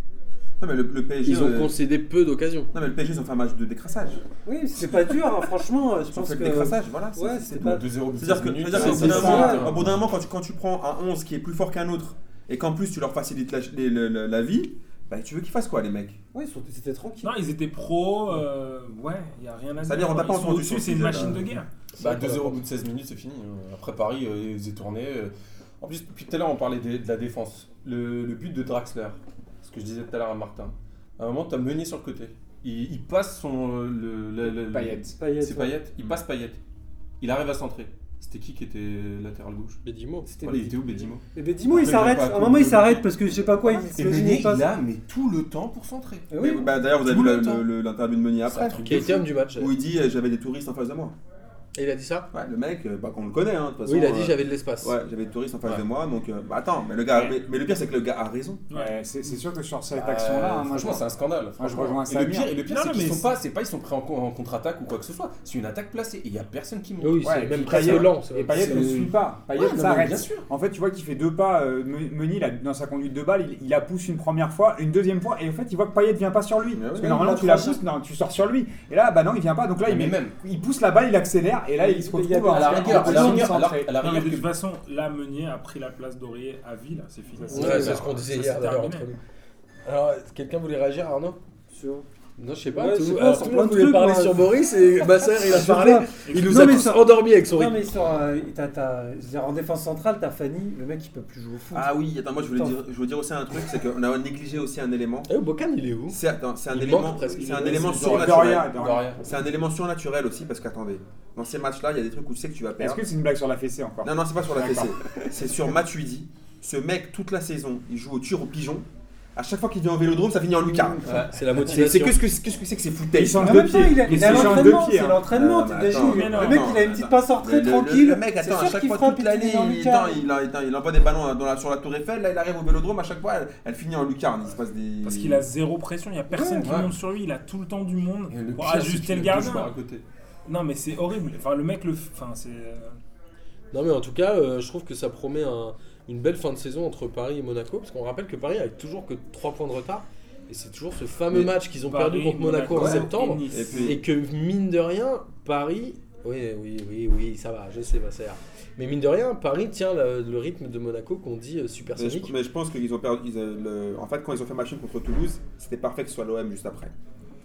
Non, mais le, le PSG. Ils ont euh, concédé peu d'occasions. Non, mais le PSG, ils ont fait un match de décrassage. Oui, c'est pas dur, hein, franchement. Je Ils ont pense fait que. le décrassage, voilà. c'est- Ouais, c'est- c'est c'est pas. De 0 C'est-à-dire que, c'est-à-dire Ouais, qu'au bout d'un c'est moment, ça. au bout d'un moment, quand tu, quand tu prends un 11 qui est plus fort qu'un autre et qu'en plus tu leur facilites la, les- le- le- la vie, bah, tu veux qu'ils fassent quoi, les mecs Ouais, ils sont- c'était tranquille. Non, ils étaient pros. euh, ouais, il n'y a rien à dire. C'est-à-dire, on t'a pas Ils sont entendu au-dessus, sur ce C'est une sujet-là. machine de guerre. Bah, 2-0 au bout de 16 minutes, c'est fini. Euh, Après Paris, euh, ils faisaient tourner. Euh, En plus, depuis tout à l'heure, on parlait des- de, la défense. Le, le but de Draxler, ce que je disais tout à l'heure à Martin, à un moment, tu as mené sur le côté. Il, il passe son. euh, le, le- le- Payet. Payet, C'est ouais. Payet. Il passe Payet. Il arrive à centrer. C'était qui qui était latéral gauche Bédimo. C'était Voilà, Il Bédi- était où Bédimo Mais Bédimo, il Après, il a s'arrête. pas À un coupé moment, il le- s'arrête parce que je sais pas quoi, il Et se Meunier, logine pas. il a mais tout le temps pour centrer. Eh oui. Mais, bah, D'ailleurs, vous avez Tout vu le le- temps. le- le- l'interview de Meunier C'est un après truc Qui a de été fou. homme du match. où il dit euh, j'avais des touristes en face de moi. Et il a dit ça Ouais, le mec, euh, bah, on le connaît, hein, de toute façon. Oui, il a dit euh, j'avais de l'espace. Ouais, j'avais des touristes en face Ouais. de moi, donc euh, bah, attends, mais le gars, Ouais. mais, mais le pire c'est que le gars a raison. Ouais, Euh, c'est c'est sûr que sur cette Euh, action-là, hein, moi je franchement, c'est un scandale. Moi, je franchement. rejoins et le Samir. pire, et le pire, Non, c'est non, qu'ils mais sont c'est- pas, c'est pas, ils sont pris en, en contre-attaque ou quoi que ce soit. C'est une attaque placée. Il y a personne qui monte. Oui, Ouais, c'est et même puis pas Payet- violent. Et Payet ne C'est- suit pas. Payet Ouais, non, mais s'arrête. bien sûr. En fait, tu vois qu'il fait deux pas. euh, Me- Meunier, là, dans sa conduite de balle, il, il la pousse une première fois, une deuxième fois, et en fait, il voit que Payet vient pas sur lui. Mais Parce oui, que oui, normalement, il a tu la franchi. pousses, non, tu sors sur lui. Et là, bah non, il vient pas. Donc là, il, mais met- même. il pousse la balle, il accélère, et là, il se Mais il y a- retrouve À la en- en rigueur, à la position de rigueur, à la- centrer. à la Non, mais rigueur de du- toute façon, là, Meunier a pris la place d'Aurier à vie, là, c'est fini. Ouais, c'est ce qu'on disait Ça, hier c'est d'ailleurs terminé. entre nous. Alors, quelqu'un voulait réagir, Arnaud Sur- Non, je sais pas. Ouais, tout je sais pas, alors, sur tout le plein monde de voulait trucs, parler moi. sur Boris et Basser, il a Sur parlé. quoi Il nous Non, a mais tous ça- endormis avec son Non, rire. mais sur, euh, t'as- t'as- je veux dire, en défense centrale, t'as Fanny, le mec il peut plus jouer au foot. Ah oui, attends, moi je voulais Attends. dire, je voulais dire aussi un truc, c'est qu'on a négligé aussi un élément. Eh, Bocan, il est où C'est attends, c'est un Il élément, manque presque. c'est un Il- élément c'est- Doria, surnaturel. Doria. Doria. C'est un élément surnaturel aussi parce qu'attendez, dans ces matchs-là, il y a des trucs où tu sais que tu vas Est-ce perdre. que c'est une blague sur la fessée encore Non, non, c'est pas sur la TC. C'est sur Matuidi. Ce mec, toute la saison, il joue au tir au pigeon. À chaque fois qu'il vient en vélodrome, ça finit en lucarne. C'est la C'est c'est motivation. que ce que c'est que ce que c'est que ces Il foutaise. change En de même temps, pied. il a- Il il a change de l'entraînement, pied. c'est hein. l'entraînement. Non, non, t'es mais déjà- attends, Le attends, mec, il a une petite passe Le- entrée le- tranquille. Le mec, C'est attends, à sûr chaque qu'il fois, frappe, toute il finit l'année, dans le il, cadre. attends, il, a- attends, il envoie des ballons dans la- sur la Tour Eiffel. Là, il arrive au vélodrome. À chaque fois, elle, elle finit en lucarne. Il se passe des. Parce qu'il a zéro pression, il n'y a personne qui Ouais. monte sur lui, il a tout le temps du monde Et le pour pire, c'est qu'il ajuster a le deux joueurs à gardien. côté. Non, mais c'est horrible. Enfin, le mec, le. f- Enfin, c'est. euh, Non, mais en tout cas, euh, je trouve que ça promet un- une belle fin de saison entre Paris et Monaco. Parce qu'on rappelle que Paris a toujours que 3 points de retard. Et c'est toujours ce fameux Mais match qu'ils ont perdu Paris, contre Monaco, en ouais, septembre. et Nice. Et puis- Et que mine de rien, Paris. Oui, oui, oui, oui, ça va, je sais, bah, ça ira. Mais mine de rien, Paris tient le, le rythme de Monaco qu'on dit euh, Mais je, supersonique. mais je pense qu'ils ont perdu. ils, euh, le- en fait, quand ils ont fait match nul contre Toulouse, c'était parfait que ce soit l'OM juste après.